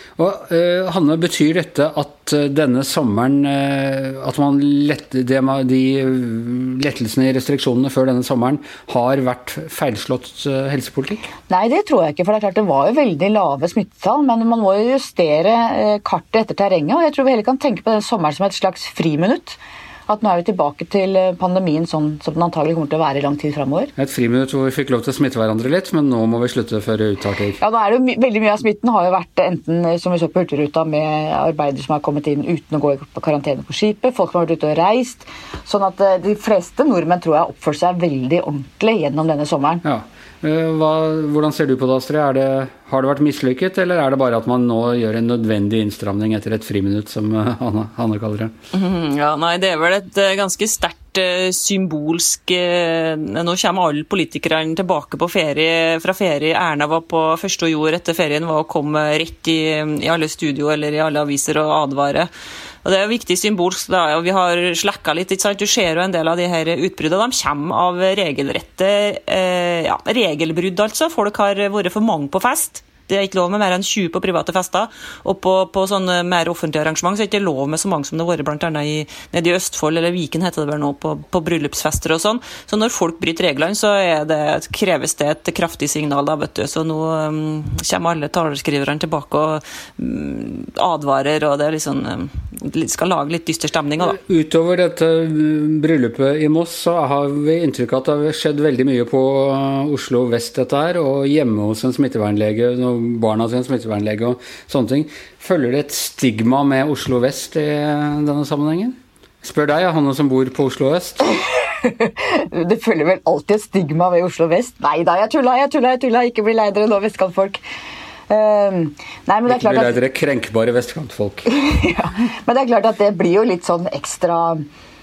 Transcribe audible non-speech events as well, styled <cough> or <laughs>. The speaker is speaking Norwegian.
Og, uh, Hanne, betyr dette at uh, denne sommeren uh, At man lette, det, de lettelsene i restriksjonene før denne sommeren har vært feilslått helsepolitikk? Nei, det tror jeg ikke. For det er klart det var jo veldig lave smittetall. Men man må jo justere kartet etter terrenget. Og jeg tror vi heller kan tenke på den sommeren som et slags friminutt at nå er vi tilbake til eh, pandemien sånn som den antagelig kommer til å være i lang tid framover. Et friminutt hvor vi fikk lov til å smitte hverandre litt, men nå må vi slutte før uttaket. Ja, nå er det jo Veldig mye av smitten har jo vært enten eh, som vi så på Hurtigruta med arbeidere som har kommet inn uten å gå i karantene på skipet, folk som har vært ute og reist. Sånn at eh, de fleste nordmenn tror jeg har oppført seg veldig ordentlig gjennom denne sommeren. Ja. Hva, hvordan ser du på det, Astrid? Det, har det vært mislykket, eller er det bare at man nå gjør en nødvendig innstramning etter et friminutt, som Hanne, Hanne kaller det? <laughs> Ja, nei, Det er vel et ganske sterkt symbolsk Nå kommer alle politikerne tilbake på ferie, fra ferie. Erna var på første jord etter ferien var å komme rett i, i alle studio eller i alle aviser og advare. Og Det er viktig symbolsk. da, og Vi har slekka litt. ikke sant? Du ser jo en del av de her utbruddene. De kommer av regelrette eh, ja, regelbrudd, altså. Folk har vært for mange på fest. Det er ikke lov med mer enn 20 på private fester. Og på, på sånne mer offentlige arrangement så er det ikke lov med så mange som det har vært bl.a. nede i Østfold, eller Viken heter det vel nå, på, på bryllupsfester og sånn. Så når folk bryter reglene, så det, kreves det et kraftig signal, da, vet du. Så nå um, kommer alle talerskriverne tilbake og um, advarer, og det er liksom um, skal lage litt dyster stemning da. Utover dette mm, bryllupet i Moss, så har vi inntrykk av at det har skjedd veldig mye på Oslo vest, dette her, og hjemme hos en smittevernlege. Når barna sine smittevernlege og sånne ting. Følger det et stigma med Oslo vest i denne sammenhengen? Spør deg, Hanne som bor på Oslo øst. <laughs> det følger vel alltid et stigma ved Oslo vest. Nei da, jeg tulla, jeg tulla, jeg tulla. Ikke bli lei dere nå, vestkantfolk. Uh, nei, men det er klart at... Dere krenkbare vestkantfolk. <laughs> ja, men det er klart at det blir jo litt sånn ekstra Eh,